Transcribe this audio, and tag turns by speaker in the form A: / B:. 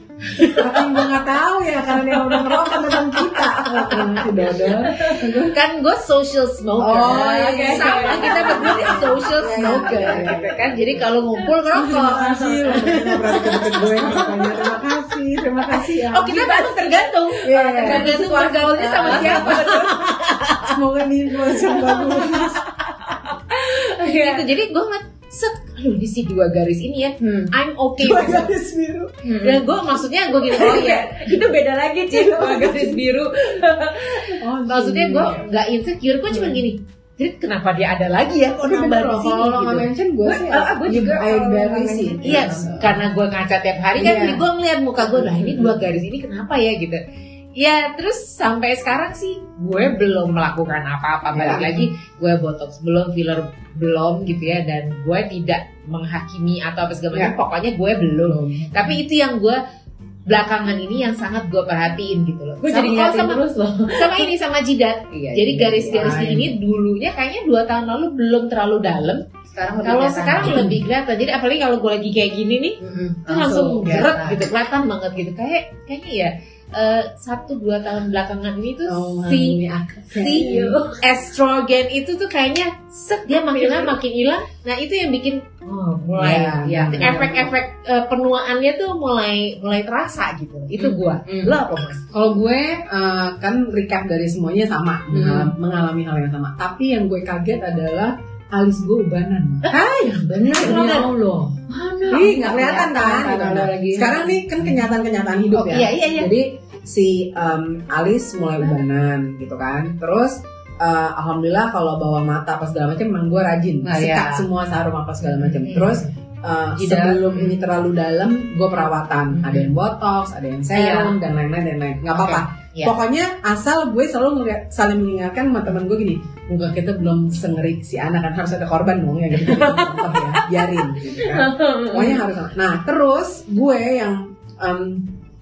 A: Tapi gue nggak tahu ya karena dia udah ngerokok teman kita.
B: Kan gue social smoker.
A: Oh, iya, iya,
B: Sama
A: iya.
B: kita berdua social
A: Iya, iya,
B: smoker
A: iya, iya.
B: gitu kan. Jadi kalau ngumpul
A: Terima
B: ngerokok.
A: kasih udah berani deket gue. Terima kasih, ya.
B: Oh kita baru tergantung.
A: Iya, iya.
B: Tergantung bergaulnya sama siapa.
A: Semoga di influencer yang bagus.
B: gitu. Jadi gue ngeliat set, aduh di si dua garis ini ya,
A: Hmm.
B: I'm okay.
A: Dua
B: it.
A: garis biru.
B: Dan gue maksudnya gue gini, oh ya,
C: itu beda lagi sih dua garis biru.
A: Oh,
B: maksudnya gue nggak insecure, gue cuma gini, Jadi kenapa dia ada lagi ya? Kok nambah di sini
A: kalau
B: gitu?
A: mention gue sih
C: ah, gua juga
A: dari sih.
C: mention.
B: Iya, karena gue ngaca tiap hari kan,
A: Iya.
B: jadi gue ngeliat muka gue, lah ini dua garis ini kenapa ya gitu. Ya terus sampai sekarang sih gue belum melakukan apa-apa balik
A: Iya.
B: lagi gue botox belum filler belum gitu ya dan gue tidak menghakimi atau apa segala macam
A: Iya.
B: pokoknya gue belum tapi itu yang gue belakangan ini yang sangat gue perhatiin gitu loh
C: Gue jadi
B: oh, sama,
C: terus loh.
B: sama ini sama jidat
C: Iya,
B: jadi garis-garis
A: Iya.
B: ini dulunya kayaknya dua tahun lalu belum terlalu dalam
C: Sekarang
B: kalau sekarang lebih kelihatan jadi apalagi kalau gue lagi kayak gini nih
A: Mm-mm.
B: itu langsung geret
A: kelihatan.
B: gitu kelihatan banget gitu kayak kayaknya ya eh, satu dua tahun belakangan ini tuh
A: Oh,
B: si si estrogen itu tuh kayaknya set dia makin lama makin hilang nah itu yang bikin oh, mulai
A: Iya,
B: ya
A: benar.
B: efek-efek eh, penuaannya tuh mulai mulai terasa gitu itu
A: Hmm.
B: gua
A: Hmm.
B: lo apa mas
A: Kalau gue eh, kan recap dari semuanya sama,
B: Hmm.
A: mengalami hal yang sama. Tapi yang gue kaget adalah alis gue ubanan. Mak.
B: Hai bener
A: Demi Allah. Ih, nggak kelihatan kan?
C: Lagi.
A: Sekarang nih kan kenyataan-kenyataan hidup
B: Oh,
A: ya.
B: iya iya iya
A: Jadi si em, alis mulai ubanan gitu kan. Terus eh, alhamdulillah kalau bawa mata apa segala macam emang gue rajin
C: Nah,
A: sikat
C: iya.
A: semua sarung apa segala macam.
B: Hmm.
A: Terus
B: Jidat.
A: sebelum ini terlalu dalam gue perawatan.
B: Hmm.
A: Ada yang botox, ada yang serum dan lain-lain dan lain. Nggak apa-apa.
B: Iya.
A: Pokoknya asal gue selalu ngeliat, saling mengingatkan sama temen gue gini, muka kita belum sengeri si anak kan harus ada korban dong ya gitu. Ya, biarin gitu kan. Pokoknya harus. Nah terus gue yang eh,